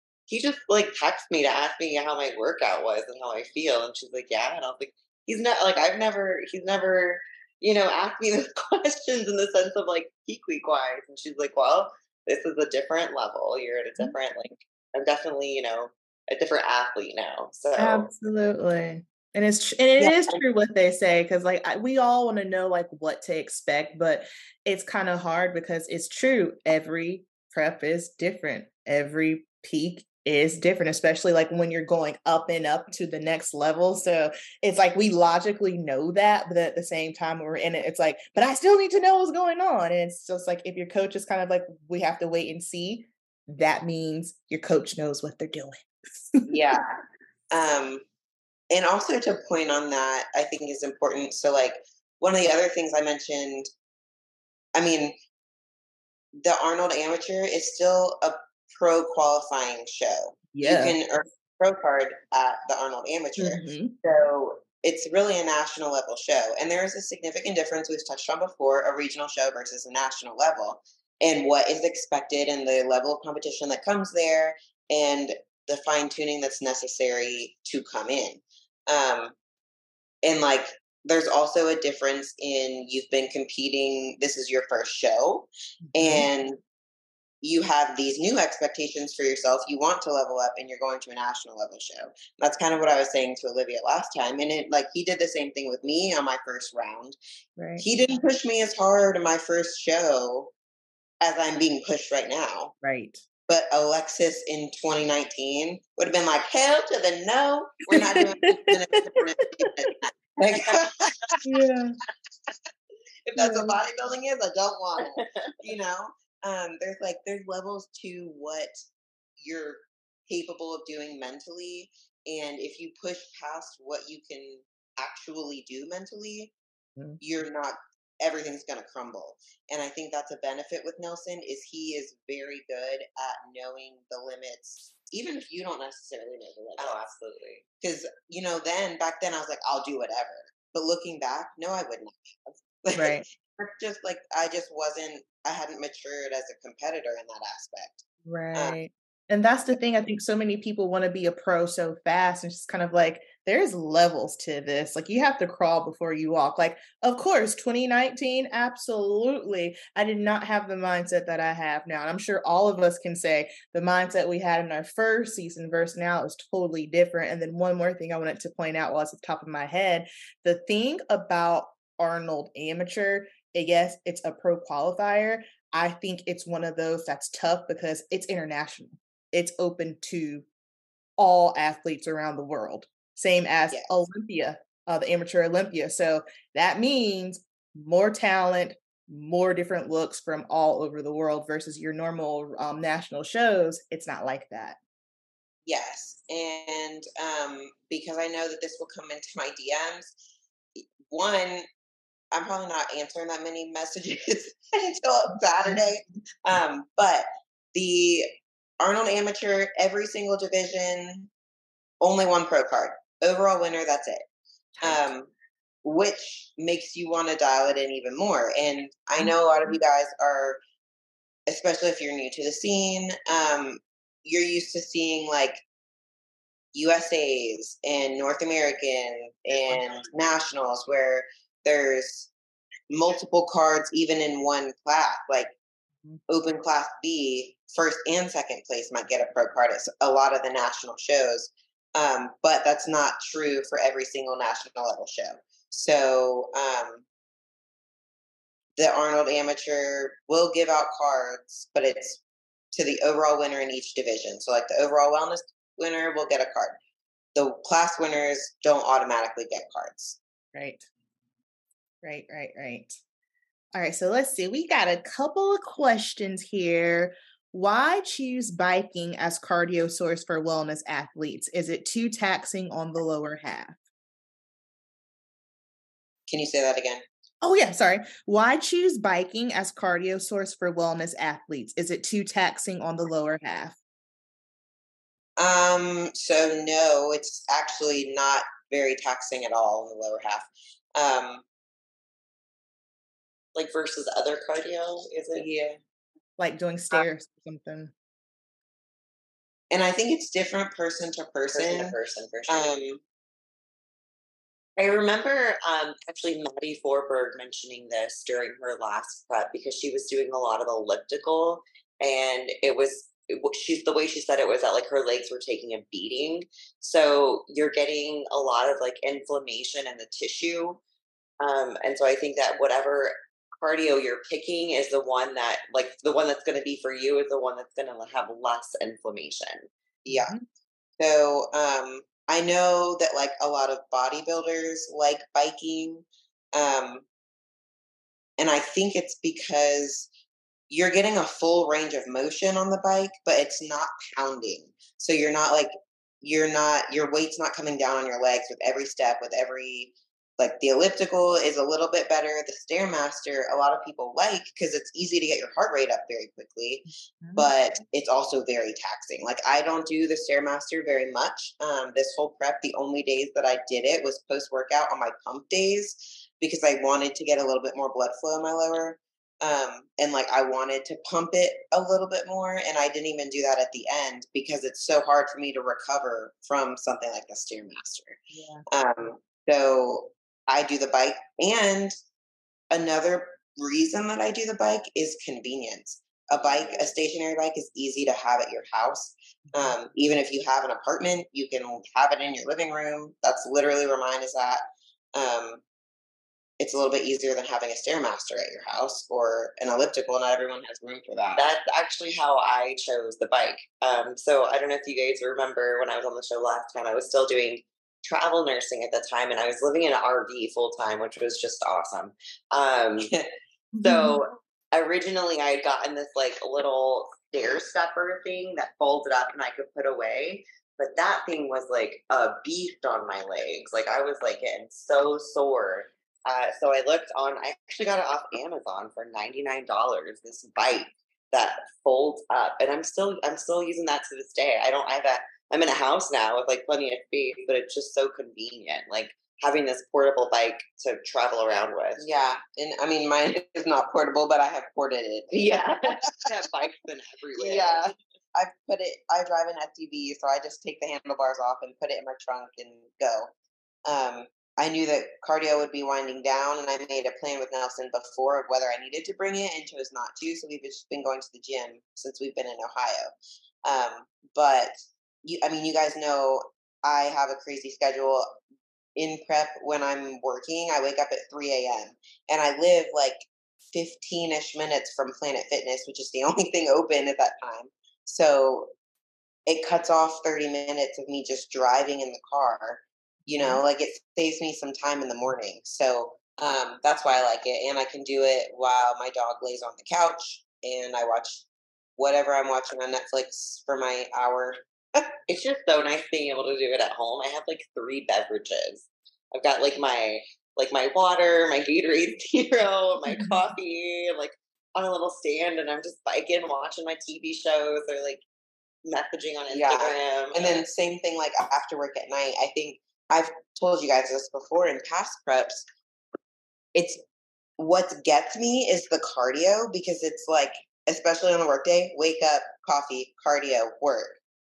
he just like texted me to ask me how my workout was and how I feel. And she's like, yeah. And I was like, he's not like, I've never, he's never, you know, asked me those questions in the sense of like peak week wise. And she's like, well, this is a different level. You're at a mm-hmm. different, like, I'm definitely, you know, a different athlete now. So Absolutely. And it's tr- and it Yeah. is true what they say because like I, we all want to know like what to expect, but it's kind of hard because it's true. Every prep is different. Every peak is different, especially like when you're going up and up to the next level. So it's like we logically know that, but at the same time when we're in it, it's like, but I still need to know what's going on. And it's just like if your coach is kind of like, we have to wait and see. That means your coach knows what they're doing. yeah um and also to point on that i think is important so like one of the other things i mentioned i mean the arnold amateur is still a pro qualifying show Yeah. you can earn a pro card at the arnold amateur Mhm. so it's really a national level show and there is a significant difference we've touched on before a regional show versus a national level and what is expected and the level of competition that comes there and the fine tuning that's necessary to come in. Um, and like, there's also a difference in you've been competing, this is your first show, Mhm. and you have these new expectations for yourself. You want to level up and you're going to a national level show. That's kind of what I was saying to Olivia last time. And it like he did the same thing with me on my first round. Right. He didn't push me as hard in my first show as I'm being pushed right now. Right. But Alexis in 2019 would have been like, hell to the no. We're not doing this. like, Yeah. if that's what bodybuilding is, I don't want it. You know? Um, there's like there's levels to what you're capable of doing mentally. And if you push past what you can actually do mentally, Mm. you're not everything's gonna crumble. And I think that's a benefit with Nelson is he is very good at knowing the limits, even if you don't necessarily know the limits. Oh, absolutely. Because you know, then back then I was like, I'll do whatever. But looking back, no, I wouldn't have. Right. just like I just wasn't. I hadn't matured as a competitor in that aspect. Um, right. And that's the thing. I think so many people want to be a pro so fast. And it's just kind of like, there's levels to this. Like, you have to crawl before you walk. Like, of course, 2019, absolutely. I did not have the mindset that I have now. And I'm sure all of us can say the mindset we had in our first season versus now is totally different. And then one more thing I wanted to point out was at the top of my head the thing about Arnold Amateur, yes, it's a pro qualifier. I think it's one of those that's tough because it's international. It's open to all athletes around the world, same as Yes. Olympia, uh, the amateur Olympia. So that means more talent, more different looks from all over the world versus your normal um, national shows. It's not like that. Yes, and um, because I know that this will come into my DMs. One, I'm probably not answering that many messages until Saturday. Um, but the Arnold Amateur, every single division, only one pro card. Overall winner, that's it. Um, which makes you want to dial it in even more. And I know a lot of you guys are, especially if you're new to the scene, um, you're used to seeing like USA's and North American and nationals where there's multiple cards even in one class. Like mm-hmm. open class B, first and second place might get a pro card at a lot of the national shows. Um, but that's not true for every single national level show. So um, the Arnold Amateur will give out cards, but it's to the overall winner in each division. So, like the overall wellness winner will get a card. The class winners don't automatically get cards. Right. Right, right, right. All right, so let's see. We got a couple of questions here. Why choose biking as cardio source for wellness athletes? Is it too taxing on the lower half? Can you say that again? Oh, yeah, sorry. Why choose biking as cardio source for wellness athletes? Is it too taxing on the lower half? Um, so no, it's actually not very taxing at all in the lower half. Um, like versus other cardio, is it? Yeah. Like doing uh stairs or something. And I think it's different person to person. Person to person, for sure. Um, I remember um, actually Maddie Forberg mentioning this during her last prep because she was doing a lot of elliptical, and it was she's the way she said it was that like her legs were taking a beating. So you're getting a lot of like inflammation in the tissue, um, and so I think that whatever cardio you're picking is the one that like the one that's going to be for you is the one that's going to have less inflammation. Yeah. Mm-hmm. So um I know that like a lot of bodybuilders like biking. Um, and I think it's because you're getting a full range of motion on the bike, but it's not pounding. So you're not like, you're not, your weight's not coming down on your legs with every step, with every like the elliptical is a little bit better. The Stairmaster, a lot of people like because it's easy to get your heart rate up very quickly, mm-hmm. but it's also very taxing. Like I don't do the Stairmaster very much. Um, this whole prep, the only days that I did it was post workout on my pump days because I wanted to get a little bit more blood flow in my lower. Um, and like I wanted to pump it a little bit more, and I didn't even do that at the end because it's so hard for me to recover from something like the Stairmaster. Yeah. Um, so I do the bike. And another reason that I do the bike is convenience. A bike, a stationary bike, is easy to have at your house. Um, even if you have an apartment, you can have it in your living room. That's literally where mine is at. Um, it's a little bit easier than having a stairmaster at your house or an elliptical. Not everyone has room for that. That's actually how I chose the bike. Um, so I don't know if you guys remember when I was on the show last time. I was still doing travel nursing at the time, and I was living in an RV full time, which was just awesome. Um, so originally, I had gotten this like little stair stepper thing that folded up and I could put away. But that thing was like a beast on my legs. Like I was like getting so sore. Uh, so I looked on. I actually got it off Amazon for ninety nine dollars. This bike that folds up, and I'm still I'm still using that to this day. I don't I have a I'm in a house now with like plenty of space, but it's just so convenient. Like having this portable bike to travel around with. Yeah. And I mean, mine is not portable, but I have ported it. Yeah. I have bikes in everywhere. Yeah. I put it, I drive an SUV, so I just take the handlebars off and put it in my trunk and go. Um, I knew that cardio would be winding down, and I made a plan with Nelson before of whether I needed to bring it and chose not to. So we've just been going to the gym since we've been in Ohio. Um, but you, I mean, you guys know I have a crazy schedule in prep when I'm working. I wake up at 3 a.m. and I live like 15 ish minutes from Planet Fitness, which is the only thing open at that time. So it cuts off 30 minutes of me just driving in the car. You know, mm-hmm. like it saves me some time in the morning. So um, that's why I like it. And I can do it while my dog lays on the couch and I watch whatever I'm watching on Netflix for my hour it's just so nice being able to do it at home. I have like three beverages. I've got like my like my water, my Gatorade Zero, my mm-hmm. coffee, like on a little stand, and I'm just biking, watching my TV shows or like messaging on Instagram. Yeah. And then same thing like after work at night. I think I've told you guys this before in past preps. It's what gets me is the cardio because it's like, especially on the workday, wake up, coffee, cardio, work